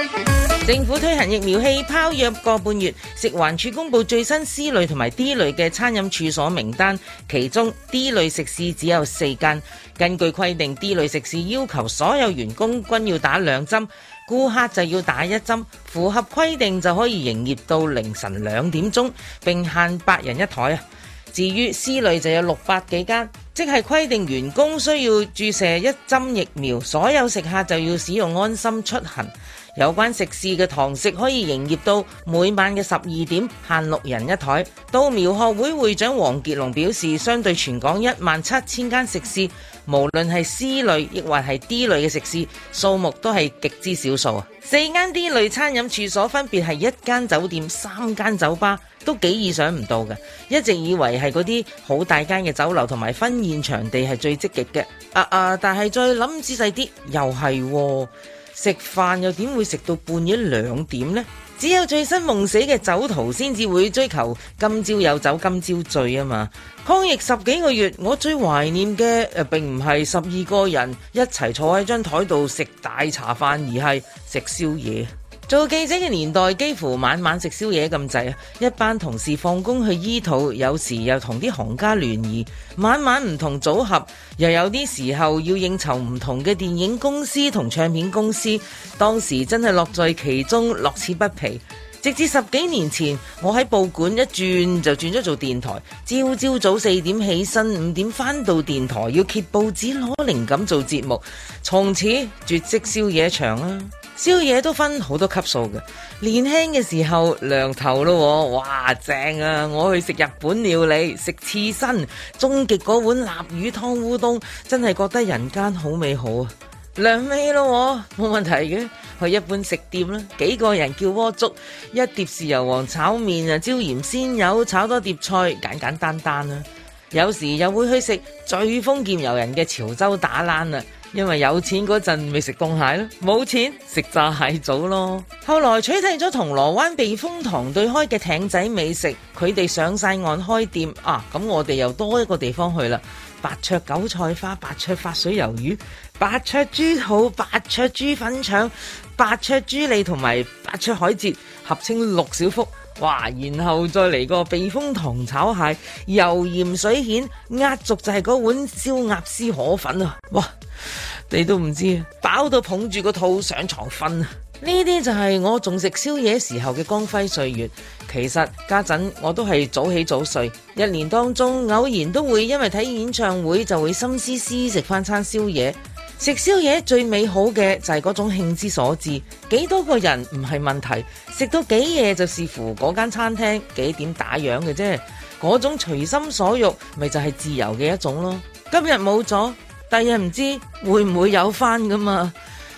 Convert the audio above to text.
政府推行疫苗氣泡約個半月，食環署公布最新 C 類同埋 D 類嘅餐飲處所名單，其中 D 類食肆只有四間。根據規定，D 類食肆要求所有員工均要打兩針，顧客就要打一針，符合規定就可以營業到凌晨兩點鐘，並限八人一台啊。至於 C 類就有六百幾間，即係規定員工需要注射一針疫苗，所有食客就要使用安心出行。有關食肆嘅堂食可以營業到每晚嘅十二點，限六人一台。稻苗學會會長黃傑龍表示，相對全港一萬七千間食肆，無論係 C 類抑或係 D 類嘅食肆，數目都係極之少數啊！四間 D 類餐飲處所分別係一間酒店、三間酒吧。都幾意想唔到嘅，一直以為係嗰啲好大間嘅酒樓同埋婚宴場地係最積極嘅，啊啊！但係再諗仔細啲，又係喎食飯又點會食到半夜兩點呢？只有醉生夢死嘅酒徒先至會追求今朝有酒今朝醉啊嘛！抗疫十幾個月，我最懷念嘅誒、呃、並唔係十二個人一齊坐喺張台度食大茶飯，而係食宵夜。做記者嘅年代，幾乎晚晚食宵夜咁滯啊！一班同事放工去醫肚，有時又同啲行家聯誼，晚晚唔同組合，又有啲時候要應酬唔同嘅電影公司同唱片公司。當時真係樂在其中，樂此不疲。直至十幾年前，我喺報館一轉就轉咗做電台，朝朝早四點起身，五點返到電台，要揭報紙攞靈感做節目，從此絕跡宵夜場啦、宵夜都分好多級數嘅，年輕嘅時候涼頭咯喎，哇正啊！我去食日本料理，食刺身，終極嗰碗臘魚湯烏冬，真係覺得人間好美好啊！涼尾咯喎，冇問題嘅，去一般食店啦，幾個人叫鍋粥，一碟豉油皇炒麵啊，椒鹽鮮魷炒多碟菜，簡簡單單啦。有時又會去食最豐儉由人嘅潮州打冷啦。因為有錢嗰陣咪食凍蟹咯，冇錢食炸蟹棗咯。後來取締咗銅鑼灣避風塘對開嘅艇仔美食，佢哋上晒岸開店啊！咁我哋又多一個地方去啦。白灼韭菜花、白灼發水魷魚、白灼豬肚、白灼豬粉腸、白灼豬脷同埋白灼海蜇，合稱六小福。哇！然後再嚟個避風塘炒蟹、油鹽水蜆，壓軸就係嗰碗燒鴨絲河粉啊！哇！你都唔知啊，飽到捧住個肚上床瞓啊！呢啲就係我仲食宵夜時候嘅光輝歲月。其實家陣我都係早起早睡，一年當中偶然都會因為睇演唱會就會心思思食翻餐宵夜。食宵夜最美好嘅就係嗰種興之所至，幾多個人唔係問題，食到幾夜就視乎嗰間餐廳幾點打烊嘅啫。嗰種隨心所欲，咪就係自由嘅一種咯。今日冇咗，第日唔知會唔會有翻噶嘛？